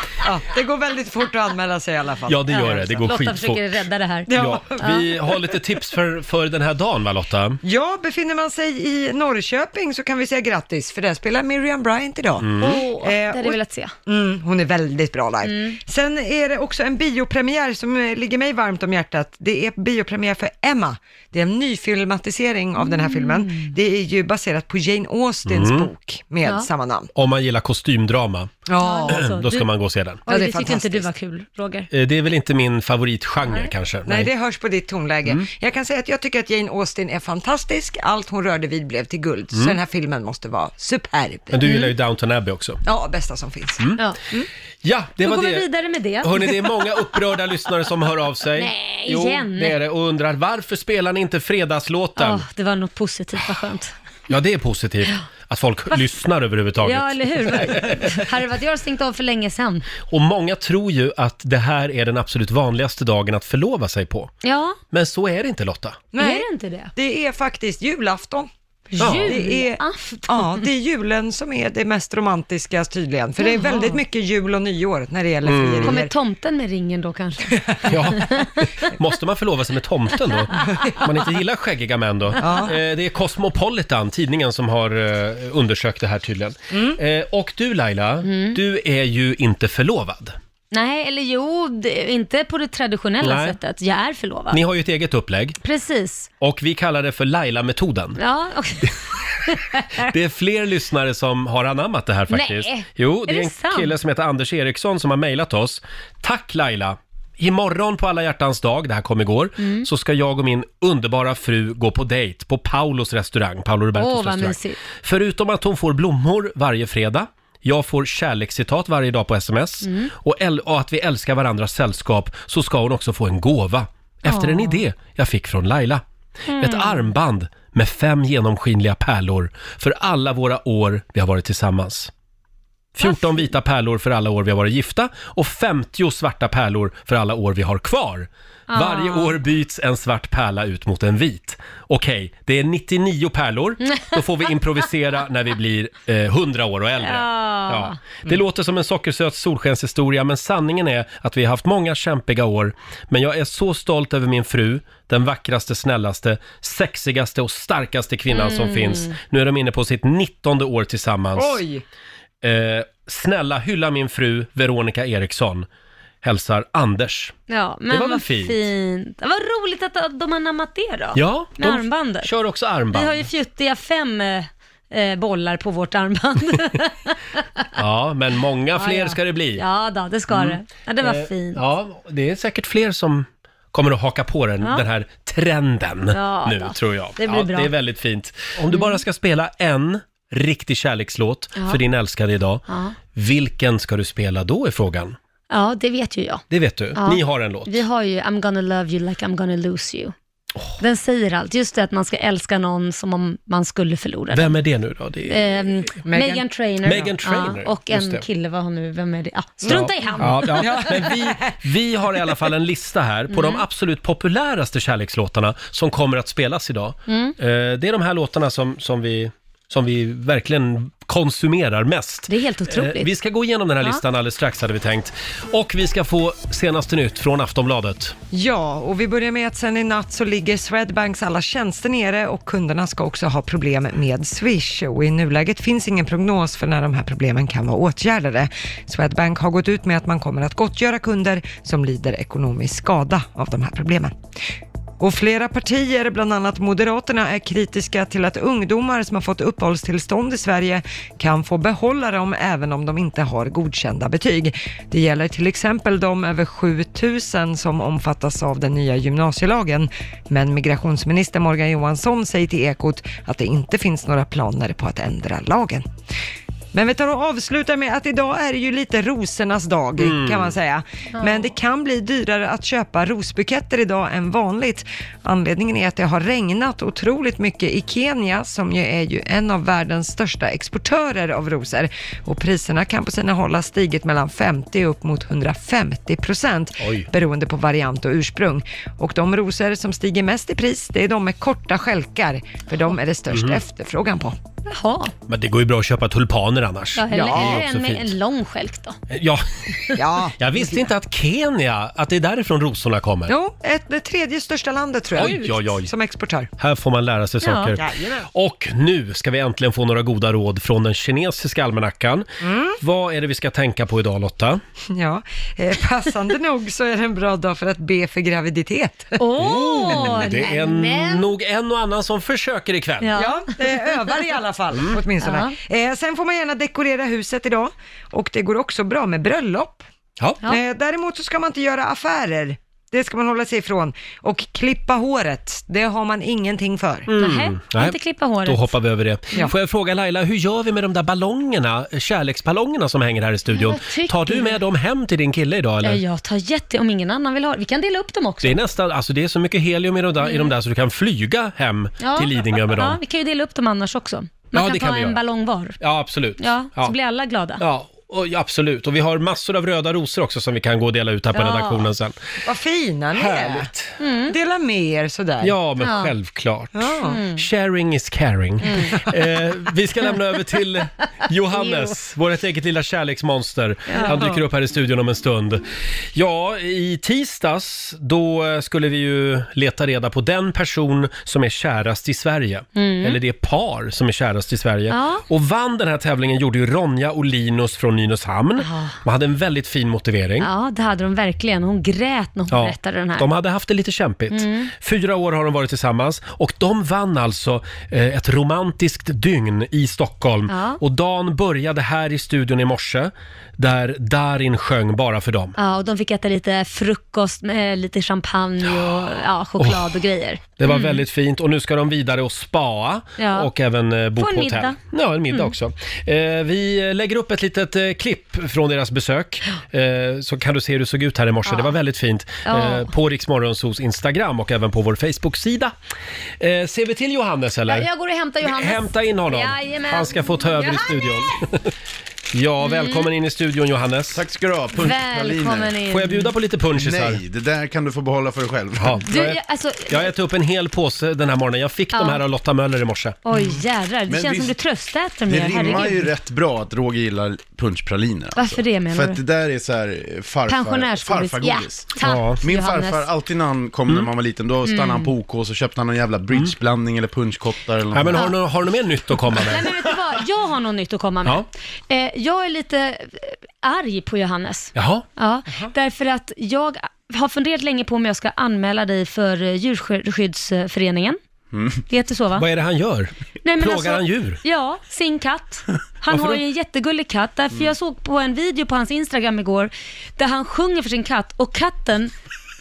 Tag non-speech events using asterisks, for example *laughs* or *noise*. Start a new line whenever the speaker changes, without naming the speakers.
Ja, det går väldigt fort att anmäla sig i alla fall.
Ja, det gör det. Det går
Lotta
skitfort.
försöker rädda det här.
Ja, vi har lite tips för, för den här dagen va Lotta?
Ja, befinner man sig i Norrköping så kan vi säga grattis, för där spelar Miriam Bryant idag. Eh,
Mm.
Åh, det hade jag
och-
velat se.
Mm, hon är väldigt bra live.
Mm.
Sen är det också en biopremiär som eh, ligger mig varmt om hjärtat. Det är biopremiär för Emma. Det är en nyfilmatisering av den
Mm.
här filmen. Det är ju baserat på Jane Austins
Mm.
bok med
Ja.
samma namn.
Om man gillar kostymdrama, *clears throat*
Ja, alltså,
då ska
du-
man gå och se den.
Oj,
det är
det tyckte inte du var kul, Roger.
Eh, Det är väl inte min favoritgenre kanske.
Nej, det hörs på ditt tonläge.
Mm.
Jag kan säga att jag tycker att Jane Austen är fantastisk. Allt hon rörde vid blev till guld.
Mm.
Så den här filmen måste vara superb. Mm.
Men du gillar ju
Mm.
Downton Abbey också.
Ja, bästa som finns.
Mm.
Ja.
Ja, det
Då
var
går
det.
vi vidare med det.
Hörni, det är många upprörda lyssnare som hör av sig.
*laughs* Nej,
jo,
igen. Ah.
det är det. Och undrar varför spelar ni inte fredagslåten?
Ja, *laughs* det var något positivt, vad skönt.
Ja, det är positivt att folk lyssnar överhuvudtaget.
Ja, eller
*laughs*
hur? Hade det varit jag hade stängt av för länge sedan.
Och många tror ju att det här är den absolut vanligaste dagen att förlova sig på.
*laughs* Ja,
Men så är det inte
*laughs*
Lotta.
Nej.
är det inte det?
Det är faktiskt julafton.
Ja.
Det är,
Julafton?
ja, det är julen som är det mest romantiska tydligen. För det är
Jaha.
väldigt mycket jul och nyår när det gäller
Mm.
frierier.
Kommer tomten med ringen då kanske?
Måste man förlova sig med tomten då? Om man inte gillar skäggiga män då?
Ja.
Eh, Det är Cosmopolitan, tidningen, som har eh, undersökt det här tydligen. Eh, Och du Laila, du är ju inte förlovad.
*laughs* Nej, eller jo, det, inte på det traditionella
Nej.
sättet. Jag är förlovad.
Ni har ju ett eget upplägg
Precis.
och vi kallar det för Laila-metoden.
Ja, och...
*laughs* Det är fler lyssnare som har anammat det här faktiskt.
Nej,
Jo, det
är
är,
det
en
sant?
kille som heter Anders Eriksson som har mejlat oss. Tack Laila! imorgon på alla hjärtans dag, det här kom igår,
Mm.
så ska jag och min underbara fru gå på dejt på Paulos restaurang, Paolo Robertos
Åh, vad
restaurang.
mysigt.
Förutom att hon får blommor varje fredag, jag får kärlekscitat varje dag på sms
Mm.
och, äl- och att vi älskar varandras sällskap så ska hon också få en gåva efter en
Åh.
idé jag fick från Laila.
Mm.
Ett armband med fem genomskinliga pärlor för alla våra år vi har varit tillsammans. 14 vita pärlor för alla år vi har varit gifta och 50 svarta pärlor för alla år vi har kvar.
Ah.
Varje år byts en svart pärla ut mot en vit. Okej, det är 99
*laughs*
pärlor. Då får vi improvisera när vi blir eh, 100 år och äldre.
Ja.
Det
Mm.
låter som en sockersöt solskenshistoria, men sanningen är att vi har haft många kämpiga år. Men jag är så stolt över min fru, den vackraste, snällaste, sexigaste och starkaste kvinnan som
Mm.
finns. Nu är de inne på sitt 19 år tillsammans.
Oj!
Eh, snälla hylla min fru Veronica Eriksson. Hälsar Anders.
Ja, men
Det var väl
vad
fint?
fint. Vad roligt att de har anammat det då.
Ja,
Med
de
armbandet.
kör också
Vi
armband.
har ju fjuttiga fem eh, eh, bollar på
*laughs*
vårt armband.
Ja, men många fler
Ja, ja.
ska det bli.
Ja, då, det ska det. Ja, det var
Eh,
fint.
Ja, det är säkert fler som kommer att haka på den,
Ja.
den här trenden
Ja,
nu,
då.
tror jag.
Det blir
ja,
bra. Mm.
det är väldigt fint. Om du bara ska spela en riktig kärlekslåt
Ja.
för din älskade idag,
Ja.
vilken ska du spela då, är frågan.
ja, det vet ju jag.
Det vet du.
Ja.
Ni har en låt.
Vi har ju I'm gonna love you like I'm gonna lose you. Den säger allt. Just det att man ska älska någon som om man skulle förlora den.
Vem är det nu då? Det är...
Ehm,
Meghan-
Meghan Trainor.
Meghan Trainor,
Ja, och
just
en
det.
kille, vad har nu, vem är det? Ja, strunta i han.
Ja,
*laughs*
ja, ja. Men vi, vi har i alla fall en lista här på de
Mm.
absolut populäraste kärlekslåtarna som kommer att spelas idag.
Mm.
Eh, Det är de här låtarna som, som, vi, som vi verkligen konsumerar mest.
Det är helt otroligt.
Eh, Vi ska gå igenom den här
Ja.
listan alldeles strax hade vi tänkt. Och vi ska få senaste nytt från Aftonbladet.
Ja, och vi börjar med att sen i natt så ligger Swedbanks alla tjänster nere och kunderna ska också ha problem med Swish. Och i nuläget finns ingen prognos för när de här problemen kan vara åtgärdade. Swedbank har gått ut med att man kommer att gottgöra kunder som lider ekonomisk skada av de här problemen. Och flera partier, bland annat Moderaterna, är kritiska till att ungdomar som har fått uppehållstillstånd i Sverige kan få behålla dem även om de inte har godkända betyg. Det gäller till exempel de över 7000 som omfattas av den nya gymnasielagen. Men migrationsminister Morgan Johansson säger till Ekot att det inte finns några planer på att ändra lagen. Men vi tar och avslutar med att idag är det ju lite rosernas dag
Mm.
kan man säga. Men det kan bli dyrare att köpa rosbuketter idag än vanligt. Anledningen är att det har regnat otroligt mycket i Kenya som ju är ju en av världens största exportörer av rosor. Och priserna kan på sina håll ha stigit mellan 50 och upp mot 150 procent beroende på variant och ursprung. Och de rosor som stiger mest i pris det är de med korta stjälkar för de är det störst
Mhm.
efterfrågan på.
Jaha.
Men det går ju bra att köpa tulpaner annars.
Ja, eller
det
är
är
det
ju också
en,
fint.
en lång stjälk då?
Ja,
Ja.
jag visste inte att Kenya, att det är därifrån rosorna kommer.
Jo, ett, det tredje största landet tror jag.
Oj, oj, oj.
Som exportör.
Här får man lära sig
Ja.
saker.
Jajamän.
Och nu ska vi äntligen få några goda råd från den kinesiska almanackan.
Mm.
Vad är det vi ska tänka på idag Lotta?
Ja, eh, passande *laughs* nog så är det en bra dag för att be för graviditet.
Åh,
Mm, det är nog en och annan som försöker ikväll. Mm.
Ja, *laughs* eh, övar i alla fall åtminstone. Eh, sen får man gärna dekorera huset idag och det går också bra med bröllop.
Ja.
Eh, däremot så ska man inte göra affärer. Det ska man hålla sig ifrån. Och klippa håret, det har man ingenting för.
Mm. Nej, Då hoppar vi över det.
Ja.
Får jag fråga Laila, hur gör vi med de där ballongerna, kärleksballongerna som hänger här i studion?
Jag tycker-
Tar du med dem hem till din kille idag eller?
Ja, Eh, jag tar jätte, om ingen annan vill ha det. Vi kan dela upp dem också.
Det är nästan, alltså det är så mycket helium i de där, i de där så du kan flyga hem
Ja.
till Lidingö med
Ja,
dem.
vi kan ju dela upp dem annars också. Man
Ja,
kan
det
ta
kan vi
en
göra.
ballong var.
Ja, absolut.
Ja, så blir alla glada.
Ja, och, ja, absolut. Och vi har massor av röda rosor också som vi kan gå och dela ut här på
Ja.
redaktionen sen.
Vad fina ni
Härligt.
är. Dela med er sådär.
Ja, men självklart.
Ja. Mm.
Sharing is caring.
Mm.
Eh, vi ska lämna över till Johannes, vårt eget lilla kärleksmonster.
Ja.
Han dyker upp här i studion om en stund. Ja, i tisdags då eh, skulle vi ju leta reda på den person som är kärast i Sverige.
Mm.
Eller det par som är kärast i Sverige.
Ja.
Och vann den här tävlingen gjorde ju Ronja och Linus från från Nynäshamn.
Ja.
De hade en väldigt fin motivering.
Ja, det hade de verkligen. Hon grät när hon
Ja,
berättade den här.
De hade haft det lite kämpigt.
Mm.
Fyra år har de varit tillsammans och de vann alltså eh, ett romantiskt dygn i Stockholm.
Ja.
Och dagen började här i studion i morse där Darin sjöng bara för dem.
Ja, och de fick äta lite frukost med lite champagne och ja, choklad och grejer.
Det var
Mm.
väldigt fint och nu ska de vidare och spa
Ja.
och även eh, bo
På
på,
en
hotell.
middag.
Ja, en middag
Mm.
också. Eh, vi lägger upp ett litet eh, klipp från deras besök eh, så kan du se hur det såg ut här i morse.
Ja.
Det var väldigt fint.
Ja.
Eh, på Riksmorgonsos Instagram och även på vår Facebook-sida. Eh, ser vi till Johannes eller?
Ja, jag går och hämtar Johannes.
Hämta in honom.
Jajamän.
Han ska få ta över i studion. *laughs* ja, välkommen in i studion Johannes. Tack
ska du ha.
Punschpraliner. Välkommen in.
Får jag bjuda på lite punchisar?
Nej, det där kan du få behålla för dig själv.
Ja,
Du,
jag-
jag, alltså,
jag har ätit upp en hel påse den här morgonen. Jag fick
Ja.
de här av Lotta Möller i morse.
oj jädrar, det
Men
känns som
visst-
du tröstäter mer,
Det rimmar ju
herregud.
rätt bra att Roger gillar punschpraliner. Alltså.
Varför det menar
För
du?
att det där är så här eh, farfar,
Pensionärsgodis.
farfargodis.
Ja, tack, Ja.
Min
Johannes. Mm.
farfar, alltid när han kom
Mm.
när man var liten, då stannade han på OK och så köpte han en jävla bridgeblandning eller punschkottar eller något.
Ja, men har du något- har du mer nytt att
*laughs*
komma
Nej, men vet du vad? Jag har något nytt att komma med. Eh, jag är lite eh, arg på Johannes.
Jaha?
Ja, därför att jag har funderat länge på om jag ska anmäla dig för eh, Djurskyddsföreningen.
Mm.
Det heter så va?
Vad är det han gör?
Nej, men
Plågar
alltså-
han djur?
Ja, sin katt. Han
Varför
har
då?
ju en jättegullig katt. Därför
Mm.
jag såg på en video på hans Instagram igår där han sjunger för sin katt och katten